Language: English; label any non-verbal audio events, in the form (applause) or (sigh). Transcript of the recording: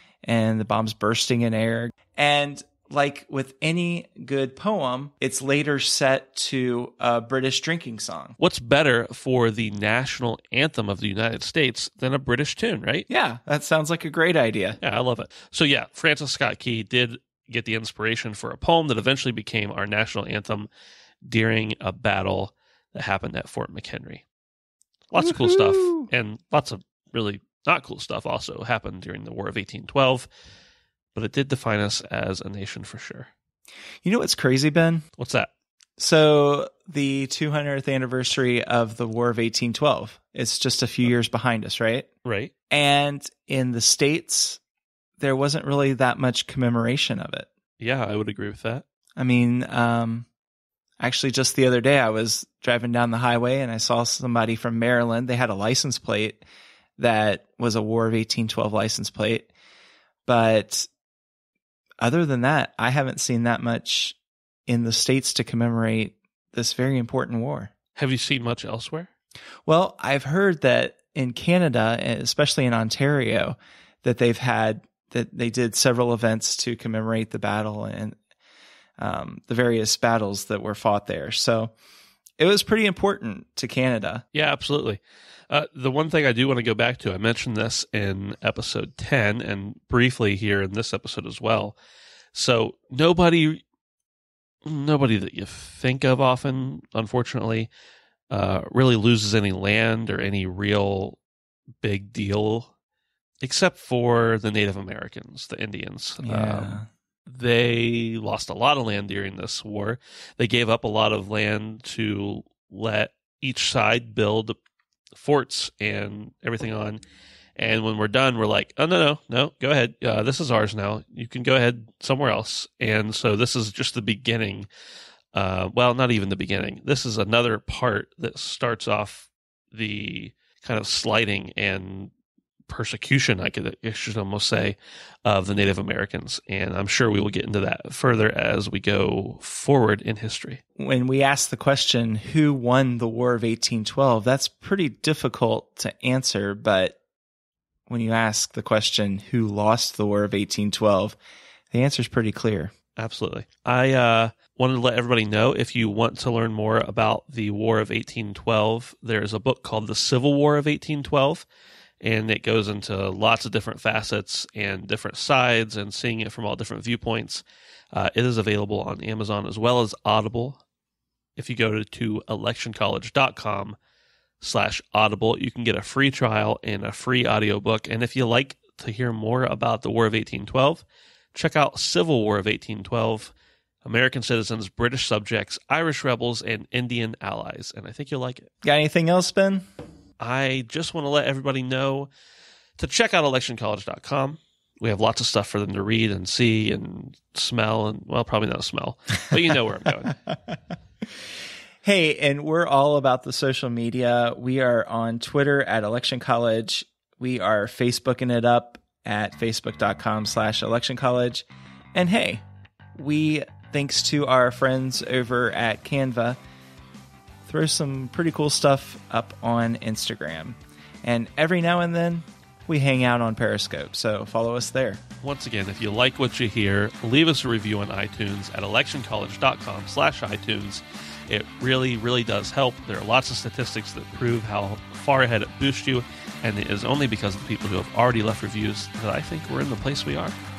and the bombs bursting in air. And like with any good poem, it's later set to a British drinking song. What's better for the national anthem of the United States than a British tune, right? Yeah, that sounds like a great idea. Yeah, I love it. So, yeah, Francis Scott Key did get the inspiration for a poem that eventually became our national anthem during a battle that happened at Fort McHenry. Lots Woo-hoo! of cool stuff and lots of really not cool stuff also happened during the War of 1812 but it did define us as a nation for sure. You know what's crazy, Ben? What's that? So the 200th anniversary of the War of 1812. It's just a few years behind us, right? Right. And in the states, there wasn't really that much commemoration of it. Yeah, I would agree with that. I mean, um, actually, just the other day, I was driving down the highway and I saw somebody from Maryland. They had a license plate that was a War of 1812 license plate, but other than that, I haven't seen that much in the States to commemorate this very important war. Have you seen much elsewhere? Well, I've heard that in Canada, especially in Ontario, that they've had that they did several events to commemorate the battle and um, the various battles that were fought there. So it was pretty important to Canada. Yeah, absolutely. Uh, the one thing I do want to go back to, I mentioned this in episode 10 and briefly here in this episode as well. So nobody, nobody that you think of often, unfortunately, uh, really loses any land or any real big deal, except for the Native Americans, the Indians. Yeah. Um, they lost a lot of land during this war. They gave up a lot of land to let each side build forts and everything on. And when we're done, we're like, oh, no, no, no, go ahead. Uh, this is ours now. You can go ahead somewhere else. And so this is just the beginning. Uh, well, not even the beginning. This is another part that starts off the kind of sliding and persecution, I could I should almost say, of the Native Americans. And I'm sure we will get into that further as we go forward in history. When we ask the question, who won the War of 1812, that's pretty difficult to answer. But when you ask the question, who lost the War of 1812, the answer is pretty clear. Absolutely. I uh, wanted to let everybody know if you want to learn more about the War of 1812, there's a book called The Civil War of 1812 and it goes into lots of different facets and different sides and seeing it from all different viewpoints. Uh, it is available on Amazon as well as Audible. If you go to, electioncollege.com slash audible, you can get a free trial and a free audiobook. And if you like to hear more about the War of 1812, check out Civil War of 1812, American citizens, British subjects, Irish rebels, and Indian allies. And I think you'll like it. Got anything else, Ben? I just want to let everybody know to check out electioncollege.com. We have lots of stuff for them to read and see and smell, and well, probably not smell, but you know where I'm going. (laughs) hey, and we're all about the social media. We are on Twitter at Election College. We are Facebooking it up at facebook.com slash election college. And hey, we, thanks to our friends over at Canva, throw some pretty cool stuff up on Instagram. And every now and then, we hang out on Periscope, so follow us there. Once again, if you like what you hear, leave us a review on iTunes at electioncollege.com slash iTunes. It really, really does help. There are lots of statistics that prove how far ahead it boosts you, and it is only because of the people who have already left reviews that I think we're in the place we are.